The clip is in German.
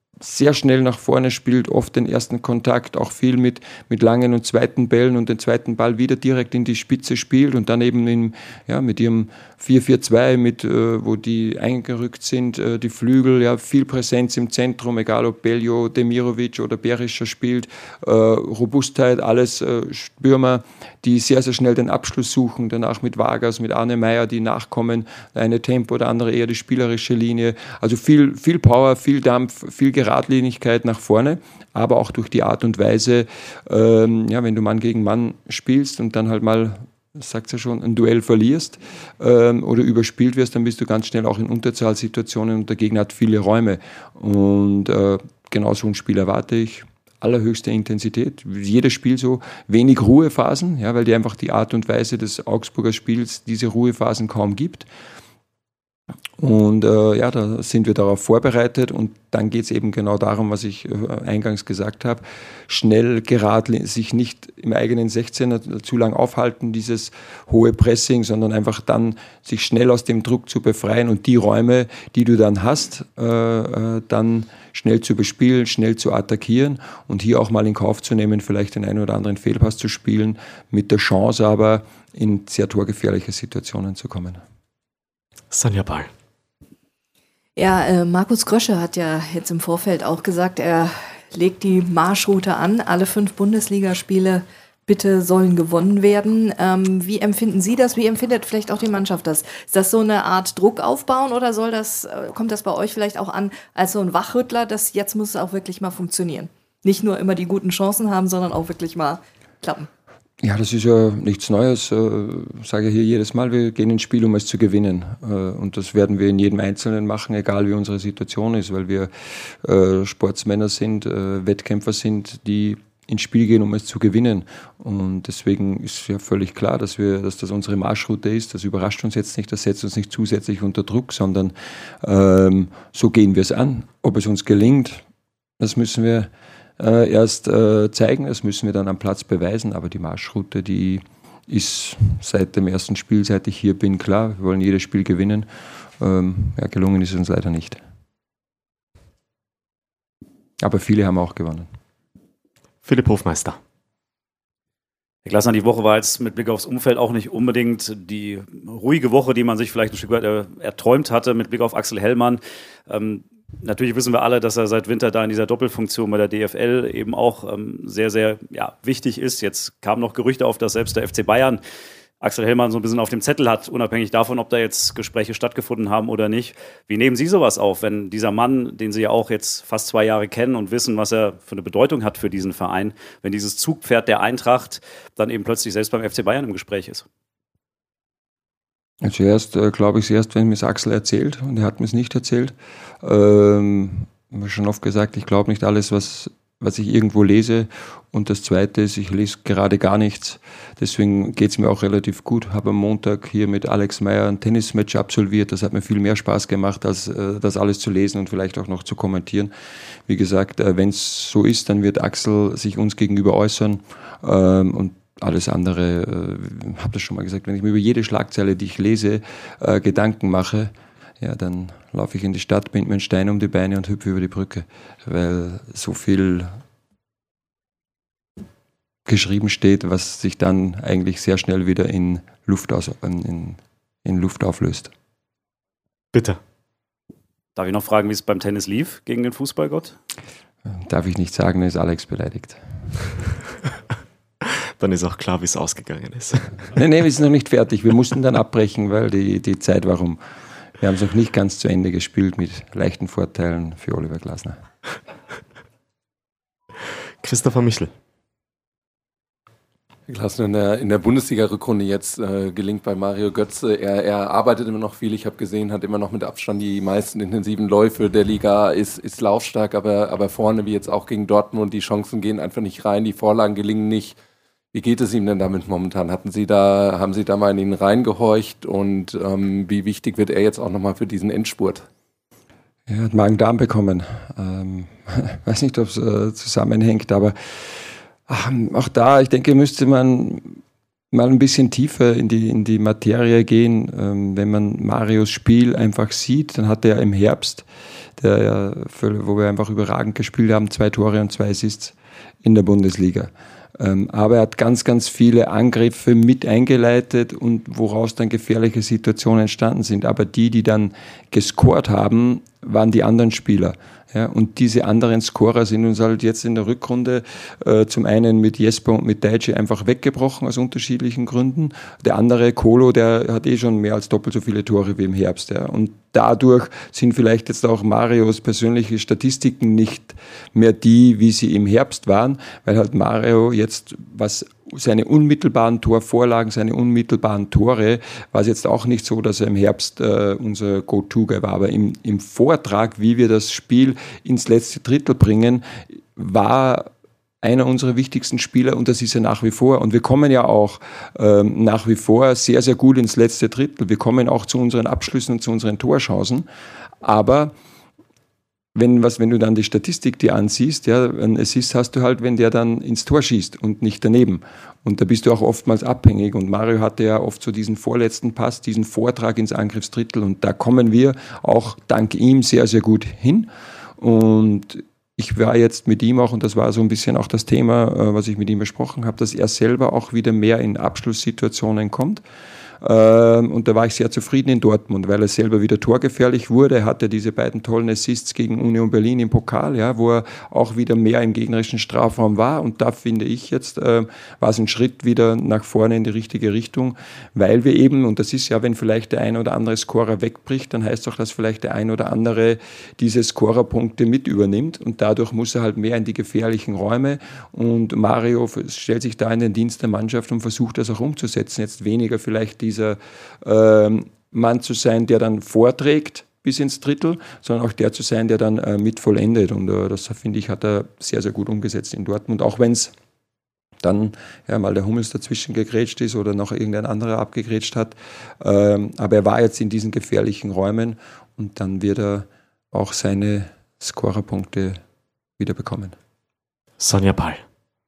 sehr schnell nach vorne spielt, oft den ersten Kontakt, auch viel mit, mit langen und zweiten Bällen und den zweiten Ball wieder direkt in die Spitze spielt und dann eben in, ja, mit ihrem 4-4-2, mit, äh, wo die eingerückt sind, äh, die Flügel, ja, viel Präsenz im Zentrum, egal ob Beljo, Demirovic oder Berischer spielt, äh, Robustheit, alles äh, Stürmer, die sehr, sehr schnell den Abschluss suchen, danach mit Vargas, mit Arne Meyer, die nachkommen, eine Tempo, oder andere eher die spielerische Linie, also viel, viel Power, viel Dampf, viel Geradlinigkeit Geradlinigkeit nach vorne, aber auch durch die Art und Weise, ähm, ja, wenn du Mann gegen Mann spielst und dann halt mal sagt ja schon, ein Duell verlierst ähm, oder überspielt wirst, dann bist du ganz schnell auch in Unterzahlsituationen und der Gegner hat viele Räume. Und äh, genau so ein Spiel erwarte ich. Allerhöchste Intensität, jedes Spiel so, wenig Ruhephasen, ja, weil die einfach die Art und Weise des Augsburger Spiels diese Ruhephasen kaum gibt. Und äh, ja, da sind wir darauf vorbereitet und dann geht es eben genau darum, was ich äh, eingangs gesagt habe. Schnell gerade sich nicht im eigenen 16er zu lang aufhalten, dieses hohe Pressing, sondern einfach dann sich schnell aus dem Druck zu befreien und die Räume, die du dann hast, äh, äh, dann schnell zu bespielen, schnell zu attackieren und hier auch mal in Kauf zu nehmen, vielleicht den einen oder anderen Fehlpass zu spielen, mit der Chance aber in sehr torgefährliche Situationen zu kommen. Sonja Ball. Ja, äh, Markus Grösche hat ja jetzt im Vorfeld auch gesagt, er legt die Marschroute an. Alle fünf Bundesligaspiele bitte sollen gewonnen werden. Ähm, wie empfinden Sie das? Wie empfindet vielleicht auch die Mannschaft das? Ist das so eine Art Druck aufbauen oder soll das, äh, kommt das bei euch vielleicht auch an als so ein Wachrüttler, dass jetzt muss es auch wirklich mal funktionieren? Nicht nur immer die guten Chancen haben, sondern auch wirklich mal klappen. Ja, das ist ja nichts Neues. Äh, sage hier jedes Mal, wir gehen ins Spiel, um es zu gewinnen. Äh, und das werden wir in jedem Einzelnen machen, egal wie unsere Situation ist, weil wir äh, Sportsmänner sind, Wettkämpfer sind, die ins Spiel gehen, um es zu gewinnen. Und deswegen ist ja völlig klar, dass wir, dass das unsere Marschroute ist. Das überrascht uns jetzt nicht, das setzt uns nicht zusätzlich unter Druck, sondern ähm, so gehen wir es an. Ob es uns gelingt, das müssen wir äh, erst äh, zeigen. Das müssen wir dann am Platz beweisen. Aber die Marschroute, die ist seit dem ersten Spiel, seit ich hier bin, klar. Wir wollen jedes Spiel gewinnen. Ähm, ja, gelungen ist es uns leider nicht. Aber viele haben auch gewonnen. Philipp Hofmeister. Herr Glasner, die Woche war jetzt mit Blick aufs Umfeld auch nicht unbedingt die ruhige Woche, die man sich vielleicht ein Stück weit äh, erträumt hatte mit Blick auf Axel Hellmann. Ähm, Natürlich wissen wir alle, dass er seit Winter da in dieser Doppelfunktion bei der DFL eben auch ähm, sehr, sehr ja, wichtig ist. Jetzt kamen noch Gerüchte auf, dass selbst der FC Bayern Axel Hellmann so ein bisschen auf dem Zettel hat, unabhängig davon, ob da jetzt Gespräche stattgefunden haben oder nicht. Wie nehmen Sie sowas auf, wenn dieser Mann, den Sie ja auch jetzt fast zwei Jahre kennen und wissen, was er für eine Bedeutung hat für diesen Verein, wenn dieses Zugpferd der Eintracht dann eben plötzlich selbst beim FC Bayern im Gespräch ist? Zuerst äh, glaube ich es erst, wenn mir es Axel erzählt und er hat mir es nicht erzählt. Ähm, ich habe schon oft gesagt, ich glaube nicht alles, was, was ich irgendwo lese. Und das Zweite ist, ich lese gerade gar nichts. Deswegen geht es mir auch relativ gut. Habe am Montag hier mit Alex Meyer ein Tennismatch absolviert. Das hat mir viel mehr Spaß gemacht, als äh, das alles zu lesen und vielleicht auch noch zu kommentieren. Wie gesagt, äh, wenn es so ist, dann wird Axel sich uns gegenüber äußern. Ähm, und alles andere, äh, habe das schon mal gesagt, wenn ich mir über jede Schlagzeile, die ich lese, äh, Gedanken mache, ja, dann laufe ich in die Stadt, bind mir einen Stein um die Beine und hüpfe über die Brücke, weil so viel geschrieben steht, was sich dann eigentlich sehr schnell wieder in Luft, aus, in, in Luft auflöst. Bitte. Darf ich noch fragen, wie es beim Tennis lief gegen den Fußballgott? Darf ich nicht sagen, ist Alex beleidigt. dann ist auch klar, wie es ausgegangen ist. Nein, nein, wir sind noch nicht fertig. Wir mussten dann abbrechen, weil die, die Zeit war rum. Wir haben es noch nicht ganz zu Ende gespielt mit leichten Vorteilen für Oliver Glasner. Christopher Michel. Glasner in der, in der Bundesliga-Rückrunde jetzt äh, gelingt bei Mario Götze. Er, er arbeitet immer noch viel. Ich habe gesehen, hat immer noch mit Abstand die meisten intensiven Läufe der Liga, ist, ist laufstark, aber, aber vorne, wie jetzt auch gegen Dortmund, die Chancen gehen einfach nicht rein, die Vorlagen gelingen nicht. Wie geht es ihm denn damit momentan? Hatten Sie da, haben Sie da mal in ihn reingehorcht und ähm, wie wichtig wird er jetzt auch nochmal für diesen Endspurt? Er hat Magen-Darm bekommen. Ähm, weiß nicht, ob es äh, zusammenhängt, aber ähm, auch da, ich denke, müsste man mal ein bisschen tiefer in die, in die Materie gehen. Ähm, wenn man Marios Spiel einfach sieht, dann hat er im Herbst, der, wo wir einfach überragend gespielt haben, zwei Tore und zwei Assists in der Bundesliga. Ähm, aber er hat ganz, ganz viele Angriffe mit eingeleitet und woraus dann gefährliche Situationen entstanden sind. Aber die, die dann gescored haben, waren die anderen Spieler. Ja, und diese anderen Scorer sind uns halt jetzt in der Rückrunde äh, zum einen mit Jesper und mit Daichi einfach weggebrochen aus unterschiedlichen Gründen. Der andere, Kolo, der hat eh schon mehr als doppelt so viele Tore wie im Herbst. Ja. Und dadurch sind vielleicht jetzt auch Marios persönliche Statistiken nicht mehr die, wie sie im Herbst waren, weil halt Mario jetzt, was seine unmittelbaren Torvorlagen, seine unmittelbaren Tore, war es jetzt auch nicht so, dass er im Herbst äh, unser Go-To-Guy war. Aber im, im Vortrag, wie wir das Spiel ins letzte Drittel bringen, war einer unserer wichtigsten Spieler und das ist er nach wie vor. Und wir kommen ja auch ähm, nach wie vor sehr, sehr gut ins letzte Drittel. Wir kommen auch zu unseren Abschlüssen und zu unseren Torchancen. Aber wenn, was, wenn du dann die Statistik dir ansiehst, ja, ein Assist hast du halt, wenn der dann ins Tor schießt und nicht daneben. Und da bist du auch oftmals abhängig. Und Mario hatte ja oft so diesen vorletzten Pass, diesen Vortrag ins Angriffsdrittel. Und da kommen wir auch dank ihm sehr, sehr gut hin. Und ich war jetzt mit ihm auch, und das war so ein bisschen auch das Thema, äh, was ich mit ihm besprochen habe, dass er selber auch wieder mehr in Abschlusssituationen kommt. Ähm, und da war ich sehr zufrieden in Dortmund, weil er selber wieder torgefährlich wurde. Er hatte diese beiden tollen Assists gegen Union Berlin im Pokal, ja, wo er auch wieder mehr im gegnerischen Strafraum war. Und da finde ich jetzt, äh, war es ein Schritt wieder nach vorne in die richtige Richtung, weil wir eben, und das ist ja, wenn vielleicht der ein oder andere Scorer wegbricht, dann heißt doch, dass vielleicht der ein oder andere diese Scorerpunkte mit übernimmt. Und dadurch muss er halt mehr in die gefährlichen Räume. Und Mario stellt sich da in den Dienst der Mannschaft und versucht das auch umzusetzen. Jetzt weniger vielleicht die dieser ähm, Mann zu sein, der dann vorträgt bis ins Drittel, sondern auch der zu sein, der dann äh, mit vollendet. Und äh, das, finde ich, hat er sehr, sehr gut umgesetzt in Dortmund. Auch wenn es dann ja, mal der Hummels dazwischen gegrätscht ist oder noch irgendein anderer abgegrätscht hat. Ähm, aber er war jetzt in diesen gefährlichen Räumen und dann wird er auch seine Scorerpunkte wieder bekommen. Sonja Ball.